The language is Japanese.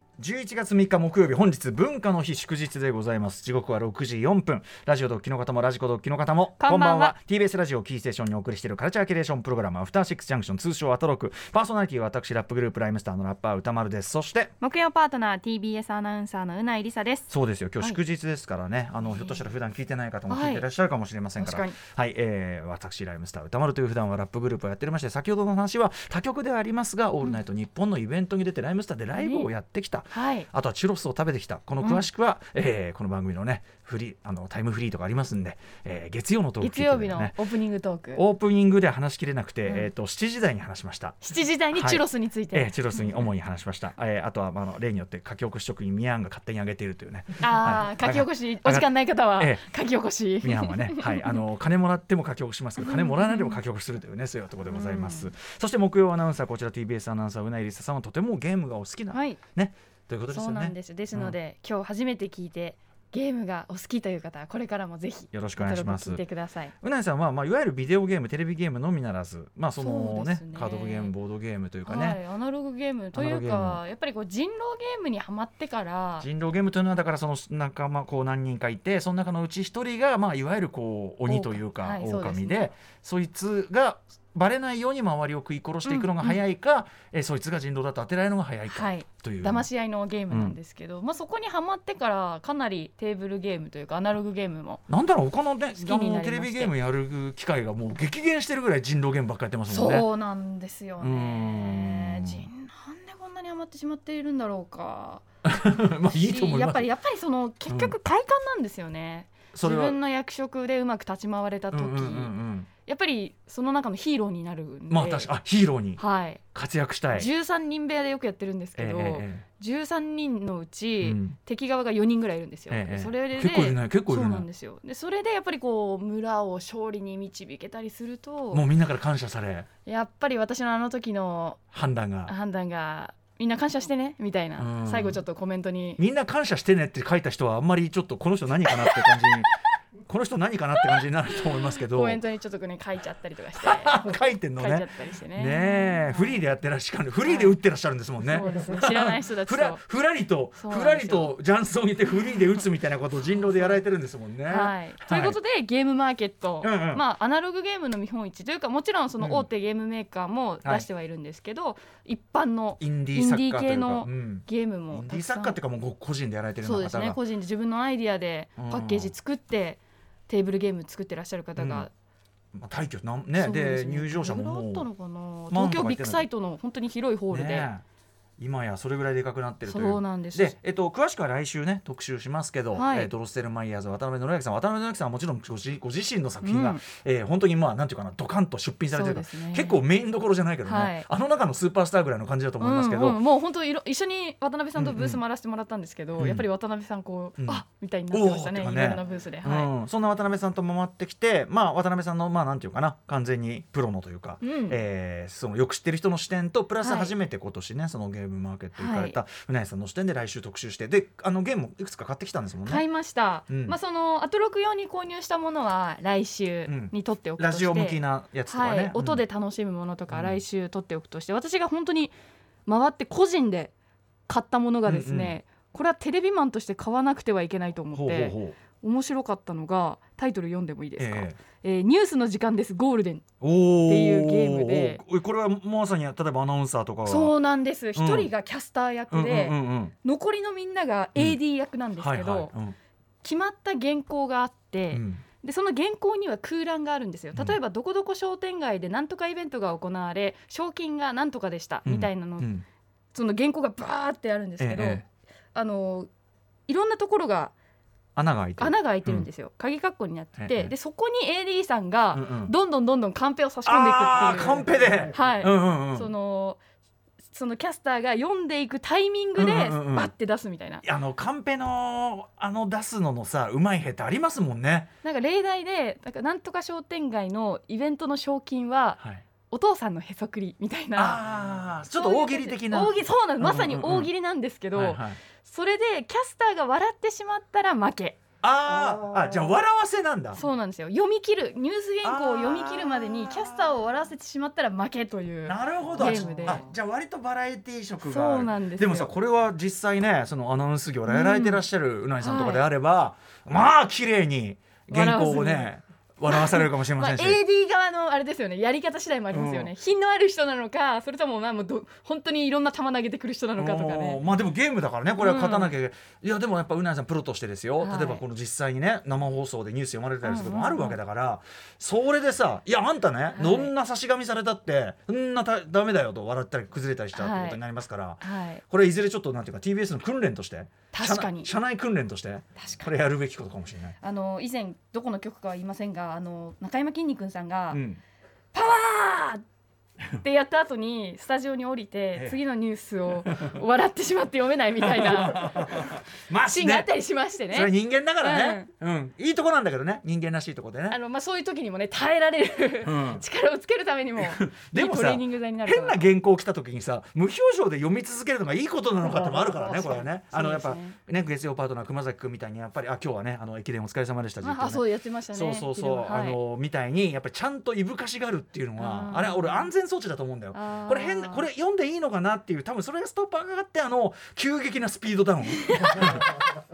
11月3日木曜日本日文化の日祝日でございます時刻は6時4分ラジオドッキの方もラジコドッキの方もこんばんは TBS ラジオキーステーションにお送りしているカルチャーキュレーションプログラムアフターシックスジャンクション通称アトロクパーソナリティは私ラップグループライムスターのラッパー歌丸ですそして木曜パートナー TBS アナウンサーのうないりさですそうですよ今日はい祝日ですからね、あのひょっとしたら普段聞いてない方も聞いていらっしゃるかもしれませんから、ははいい確えー私ライムスター歌丸という普段はラップグループをやっておりまして先ほどの話は他局ではありますが「オールナイト日本のイベントに出てライムスターでライブをやってきた、はいあとはチュロスを食べてきたこの詳しくは、えーこの番組のねフリーあのタイムフリーとかありますんで、えー月曜のトーク月曜日の聞いてねオープニングトークオープニングで話しきれなくて、えー、と7時台に話しました。 7時台にチュロスについて、えーチュロスに主に話しました、えーあとは、まあ、あの例によって書き起こし職員ミアンが勝手に上げているというねはあいあ書き起こしお時間ない方はえ書き起こしミャンはね、はい、あの金もらっても書き起こしますけど金もらわないでも書き起こしするというねそういうところでございます、そして木曜アナウンサーこちら TBS アナウンサーうないりささんはとてもゲームがお好きな、 はいねということですよそうなねんですですので、今日初めて聞いてゲームがお好きという方はこれからもぜひよろしくお願いしますアトログ聞いてくださいうないさんは、まあ、いわゆるビデオゲームテレビゲームのみならず、まあ、そのそうねですねカードゲームボードゲームというかね、はい、アナログゲームといアナログうゲーかやっぱりこう人狼ゲームにはまってから人狼ゲームというのはだからその仲間こう何人かいてその中のうち一人が、まあ、いわゆるこう鬼というか狼はい狼で,、そうですそねいつがバレないように周りを食い殺していくのが早いか、えーそいつが人道だと当てられるのが早いか、はいという騙し合いのゲームなんですけど、まあ、そこにはまってからかなりテーブルゲームというかアナログゲームもなんだろう他のね好きあになのりましてテレビゲームやる機会がもう激減してるぐらい人狼ゲームばっかやってますもんね。そうなんですよねうん人なんでこんなにハマってしまっているんだろうか まあいいと思いやますっぱりやっぱりその結局快感なんですよね、それ自は分の役職でうまく立ち回れた時、うんうんうんうんやっぱりその中のヒーローになるんで、まあ確かあヒーローにはい、活躍したい。 13人部屋でよくやってるんですけえど、ええ13人のうえち、うん敵側が4人ぐらいいるんですよ、ええそれで結構いるね結構いそるうねなんですよでそれでやっぱりこう村を勝利に導けたりするもうとみんなから感謝されやっぱり私のあの時の判断が判断がみんな感謝してねみたいな、うん最後ちょっとコメントにみんな感謝してねって書いた人はあんまりちょっとこの人何かなって感じに この人何かなって感じになると思いますけど コメントにちょっとね書いちゃったりとかして 書いてんの書いちゃっね。たりしてねねえフリーでやってらっしゃるフリーで打ってらっしゃるんですもんねそう。ですね知らない人たちふとらふらりとそうなんふですよらりとジャンソンいてフリーで打つみたいなことを人狼でやられてるんですもんね。はい、ということで、ゲームマーケット、うんうんまあ、アナログゲームの見本市というかもちろんそうんの大手ゲームメーカーも出してはいるんですけど、一般のインディー作家というかインディー系のうんゲームイもンデたィーくさ作家んっていうかもうご個人でやられてるよそううでなす方ねが個人で自分のアイディアでうんパッケージ作って、テーブルゲーム作ってらっしゃる方が、まあ大挙なんねそうですね入場者どもれぐらいあったものかな万とか東京言ビってなッいグサイトの本当に広いホうールで、ね今やそれぐらいでかくなってるというそうなんですで、えっと、詳しくは来週ね特集しますけど、はいえードロステルマイヤーズ渡辺典明さん渡辺典明さんはもちろんご自ご自身の作品が、うんえー本当にまあなんていうかなドカンと出品されてるから、そうですね結構メインどころじゃないけどね、はいあの中のスーパースターぐらいの感じだと思いますけど、うんうん、もう本当いろ一緒に渡辺さんとブース回らせてもらったんですけど、うんうんやっぱり渡辺さんこう、うんあみたいになってましたねおーいろっんてかねなブースで、はいうん、そんな渡辺さんと回ってきて、まあ、渡辺さんのまあなんていうかな完全にプロのというか、うんえーそのよく知ってる人の視点とプラスはい初めて今年ね、そのゲームマーケット行かれた船井さんの視点で来週特集してであのゲームをいくつか買ってきたんですもんね。買いました、うんまあそのアトロク用に購入したものは来週に取っておくとラして、ジオ向きなやつとかね、はい、音でうん楽しむものとうかん来週取っておくとして、私が本当に回って個人で買ったものがですね、うんうこれはテレビマンとして買わなくてはいけないと思っほうてほうほう面白かったのがタイトル読んでもいいですか、えええーニュースの時間ですゴールデンおっていうゲームでおおこれはまさに例えばアナウンサーとかはそううなんです一、人がキャスター役んうんで、うんうん残りのみんなが AD 役なんですはけいど、はいうん決まった原稿があって、うんでその原稿には空欄があるんですようん例えばどこどこ商店街でなんとかイベントが行われ賞金がなんとかでしたうんみたいなの、うんその原稿がバーってあるんですけど、ええあのいろんなところが穴が開いてる穴が開いてるんですよ、鍵括弧になってて、ええでそこに AD さんうんがうんどんどんどんどんカンペを差し込んでいくあってあいう、カンペで、はい、うんうんうんそのそのキャスターが読んでいくタイミングでうんバうんうんうんッて出すみたいな、あのカンペのあの出すののさうまい下手ありますもんね。なんか例題でなんかなんとか商店街のイベントの賞金ははい、お父さんのへそくりみたいな。ああちょっと大喜利的な。大喜利そうなうんのうんうまんさに大喜利なんですけど、はいはいそれでキャスターが笑ってしまったら負けあーあじゃあ笑わせなんだ。そうなんですよ読み切るニュース原稿を読み切るまであにーキャスターを笑わせてしまったら負けというなるほど。あゲームであじゃあ割とバラエティー色がある。そうなんですでよもさこれは実際ねそのアナウンス業やられてらっしゃるうなぎさんとかであれば、まあ綺麗に原稿をね笑わされるかもしれまませあ、んし。 AD 側のあれですよねやり方次第もありますよね、うん品のある人なのかそれともまあもうど本当にいろんな球投げてくる人なのかとかおーねまあでもゲームだからねこれは勝たなきゃいけない、いやでもやっぱうなやさんプロとしてですよ、はい例えばこの実際にね生放送でニュース読まれたりすることもあうるんうんうんわけだから、それでさ「いやあんたね、いどんな差し紙されたってそんなたダメだよ」と笑ったり崩れたりしたってはいことになりますから、はいこれいずれちょっとなんていうか TBS の訓練として確かに社内社内訓練として確こかにれやるべきことかもしれない。あの以前どこの局かは言いませんがあの中山きんに君さんが、うんあーってやった後にスタジオに降りええて次のニュースを 笑ってしまって読めないみたいな まあシーンがあっねたりしましてねそれは人間だからね、うんいいとこなんだけどね人間らしいとこであね。の、まあ、そういう時にもね耐えられる、うん 力をつけるためにもいいでもさトレーニング剤になるか変らな原稿来た時にさ無表情で読み続けるのがいいことなのかってもあるからねあーこれはねそうあのやっそうぱですねね月曜パートナー熊崎君みたいにやっぱりあ今日はねあの駅伝お疲れ様でした実況ねああそうやってましたねそうそうそう、はいあのみたいにやっぱりちゃんといぶかしがあるっていうのはあーあれ俺安全装置だと思うんだよあーこれ変これ読んでいいのかなっていう多分それがストッパーがかかってあの急激なスピードダウン